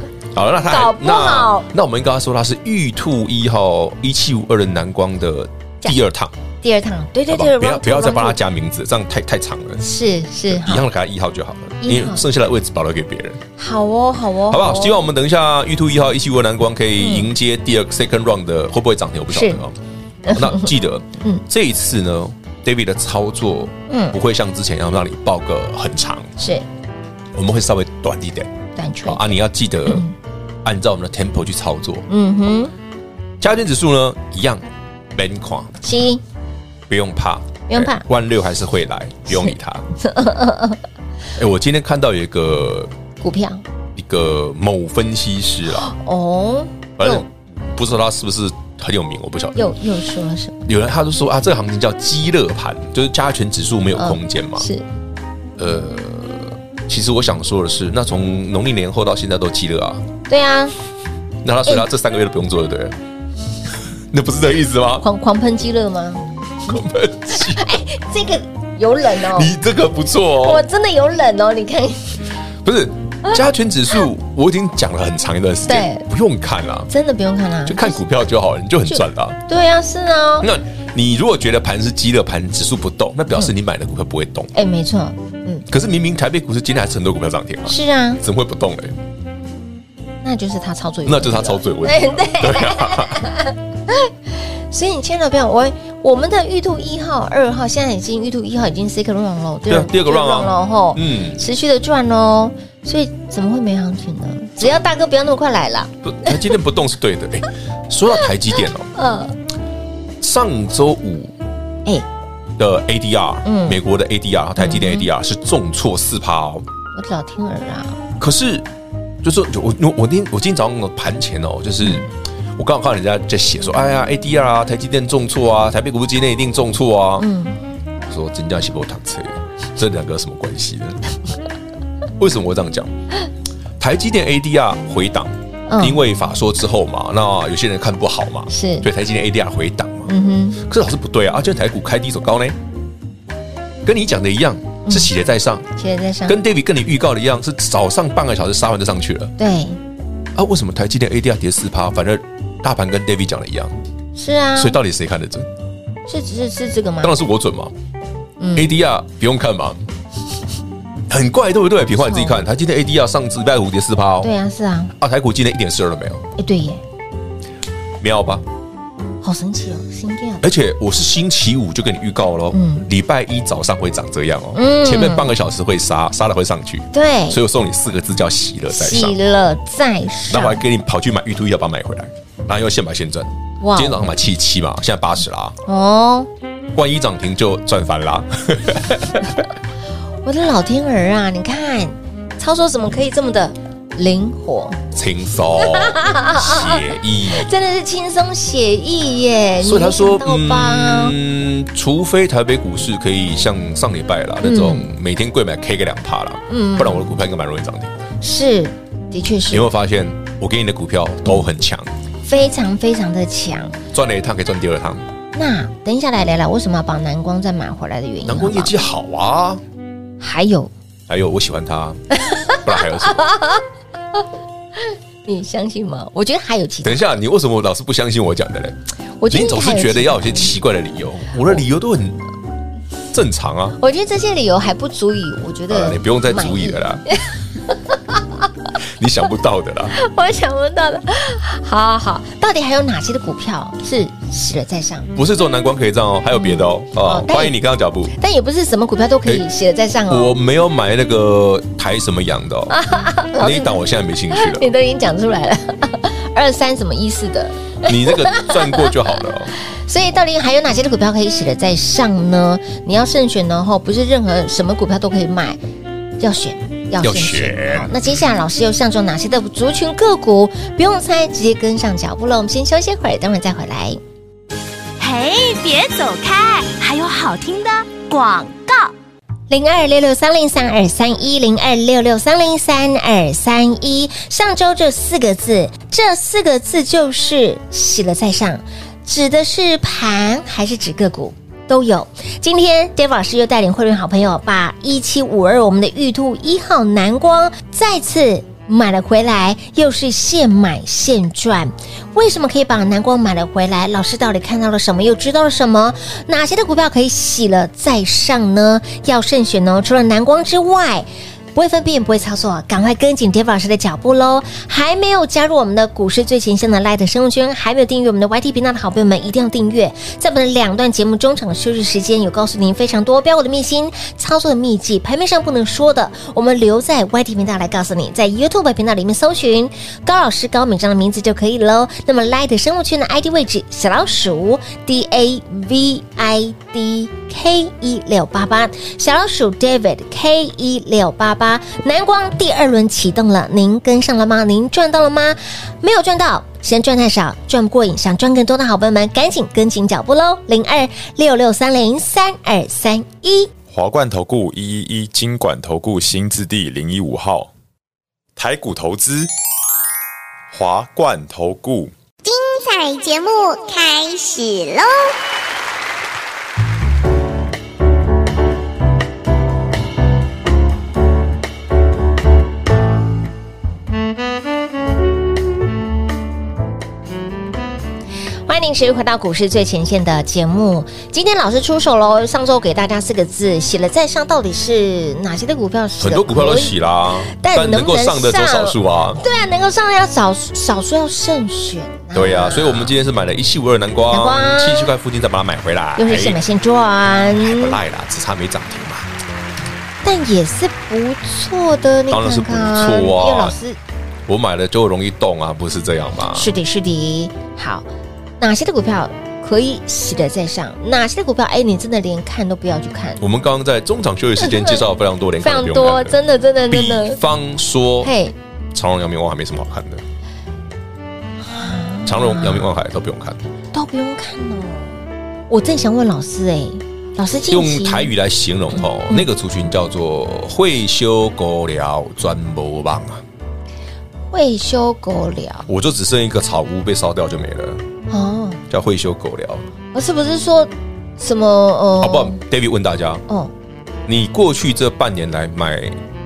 好了，那它搞还不那好那我们刚刚说它是玉兔一号一七五二的南光的第二趟，第二趟，对对好不对，好？不 round 要 two，不要再 round 帮它 two 加名字，这样太太长了。是是一好，样的给它一号就好了，一号因为剩下的位置保留给别人，好哦好哦，好不好？哦希望我们等一下玉兔一号一七五二南光可以迎接第二嗯 second round 的会不会涨停，我不晓得哦。好那记得， 嗯这一次呢，David 的操作，嗯不会像之前一样让你报个很长，是我们会稍微短一点。短锤好，啊，你要记得按照我们的 tempo 去操作。嗯哼，加权指数呢，一样 b 款，七不用怕，不用怕哎万六还是会来，不用 理它。哎，我今天看到有一个股票一个某分析师啦，哦，反正又不知道他是不是很有名，我不晓得。又又说了什么？有人他就说啊，这个行情叫鸡肋盘，就是加权指数没有空间嘛。嗯是呃，其实我想说的是，那从农历年后到现在都鸡肋啊，对啊，那他所以哎他这三个月都不用做，对不对？ 那不是这个意思吗？狂狂喷激乐吗？狂喷哦鸡这个有冷哦， 你这个不错我哦，真的有冷哦，你看不是加权指数，我已经讲了很长一段时间，对不用看啦，真的不用看啦啊就，看股票就好了，你就很赚啦。对啊，是啊，那你如果觉得盘是鸡肋盘，指数不动，那嗯表示你买的股票不会动。哎，没错，嗯，可是明明台北股市今天还是很多股票涨停啊，是啊，怎么会不动嘞？那就是他操作有问那题了，就是他操作有问对题。对对啊，所以你千万不要，我我们的玉兔一号、二号现在已经玉兔一号已经 second round 了，对啊第二个 round 啊了吼，嗯，持续的赚喽，所以怎么会没行情呢？只要大哥不要那么快来啦，不，台积电不动是对的。哎，说到台积电哦，嗯，上周五哎，的 ADR，嗯美国的 ADR，台积电 ADR 是重挫四趴哦。我老听耳啊，可是，就是我我我今我今天早上盘前哦，就是我刚好看到人家在写说，哎呀，ADR 啊，台积电重挫啊，台北股市今天一定重挫啊。嗯，我说真假是不躺车，啊这两个有什么关系呢？ 为什么我这样讲？台积电 ADR 回档，嗯因为法说之后嘛，那有些人看不好嘛，是对台积电 ADR 回档嘛。嗯哼，可是老师不对啊，啊，今天台股开低走高呢，跟你讲的一样，嗯是起跌再上，现在在上，跟 David 跟你预告的一样，是早上半个小时杀完就上去了对，啊？为什么台积电 ADR 跌四趴？反正大盘跟 David 讲的一样，是啊，所以到底谁看得准？是是是这个吗当？然是我准嘛。嗯 ADR 不用看嘛，很怪对不对？平话你自己看，台积电 ADR 上礼拜五跌四趴哦，对啊，是啊，啊，台股今天一点事了没有？哎，对耶，妙吧？好神奇哦，心跳，而且我是星期五就跟你预告喽嗯，礼拜一早上会长这样哦，嗯前面半个小时会杀，杀了会上去，对，所以我送你四个字叫喜乐在上喜。了再那上我还，给你跑去买玉兔，要把它买回来，然后又现买现赚。哇今天早上买七十七嘛，现在八十啦，哦，万一涨停就赚翻啊啦。我的老天儿啊！你看，操作怎么可以这么的灵活？ 轻松写意。真的是轻松写意耶！所以他说你没想到，吧，嗯，除非台北股市可以像上礼拜啦那种每天贵买 K 个两趴啦，嗯不然我的股票应该蛮容易涨停的。是，的确你有是没有发现，我给你的股票都很强，非常非常的强。赚了一趟可以赚第二趟，那等一下来聊聊为什么要把蓝光再买回来的原因。南嗯好光不业好绩好啊，还有还有我喜欢他，不然还有什 么？你相信吗？我觉得还有其他等，一下，你为什么老是不相信我讲的嘞？我觉得你应该总还是有觉得其他嗯要有些奇怪的理由，我的理由都很正常啊。我觉得这些理由还不足以，我觉啊得，你不用再足以了啦，你想不到的啦。 满意，我想不到的。好好好，到底还有哪些的股票是写了再上，不是只有南关可以这样哦，还有别的哦。啊哦，但欢迎你跟上脚步。但也不是什么股票都可以哎写了再上我哦。没有买那个台什么羊的哦，那一档我现在没兴趣了。你都已经讲出来了， 二三什么意思的？你那个赚过就好 了哦。所以到底还有哪些的股票可以写了再上呢？你要慎选哦，吼不是任何什么股票都可以买，要选。要要慎选选好，那接下来老师又上中哪些的族群个股？不用猜，直接跟上脚步了。我们先休息一会儿，等会儿再回来。嘿，别走开，还有好听的广告。零二六六三零三二三一零二六六三零三二三一。上周这四个字，这四个字就是“洗了再上”，指的是盘还是指个股？都有。今天 Dave 老师又带领会员好朋友，把一七五二我们的玉兔一号蓝光再次买了回来，又是现买现赚。为什么可以把南光买了回来？老师到底看到了什么？又知道了什么？哪些的股票可以洗了再上呢？要慎选哦。除了南光之外。不会分辨，不会操作，赶快跟紧 Dave 老师的脚步喽！还没有加入我们的股市最前线的 Light 生活圈，还没有订阅我们的 YT 频道的好朋友们，一定要订阅。在我们的两段节目中场休息时间，有告诉您非常多标股的秘辛、操作的秘籍，盘面上不能说的，我们留在 YT 频道来告诉你，在 YouTube 频道里面搜寻高老师高敏章的名字就可以喽。那么 Light 生活圈的 ID 位置小老鼠 D A V I D K 一六八八，小老鼠 David K 一六八八。南光第二轮启动了，您跟上了吗？您赚到了吗？没有赚到。嫌赚太少，赚不过瘾，想赚更多的好朋友们，赶紧跟紧脚步喽！零二六六三零三二三一。华冠投顾一一一金管投顾新字第零一五号，台股投资，华冠投顾。彩节目开始喽！欢迎您持续回到股市最前线的节目。今天老师出手喽，上周给大家四个字，洗了再上，到底是哪些的股票洗了？很多股票都洗啦，啊但但能能不够能上的只有少数啊。对啊，能够上要少少数要慎选、啊对呀、所以我们今天是买了一七五二南南光光，七十块附近再把它买回来，哎又是现买现赚，不赖啦，只差没涨停嘛。但也是不错的。你看看，当然是不错啊因为老师我买了就容易动啊，不是这样吗？是的，是的。好，哪些的股票可以洗了再上？哪些的股票，哎，你真的连看都不要去看，我们刚刚在中场休息时间介绍了非常多连非看都常不用多，啊看的真的，真的，真比的。方说，嘿，长荣、阳明、万海没什么好看的，长荣、阳明、万海都不用看。都不用看哦。我正想问老师，哎，老师近期用台语来形容哦，嗯那个族群叫做会修狗寮专模棒啊，会修狗了我就只剩一个草屋被烧掉就没了，哦，叫会修狗寮。而是不是说什么呃？好不好？David 问大家，哦，你过去这半年来买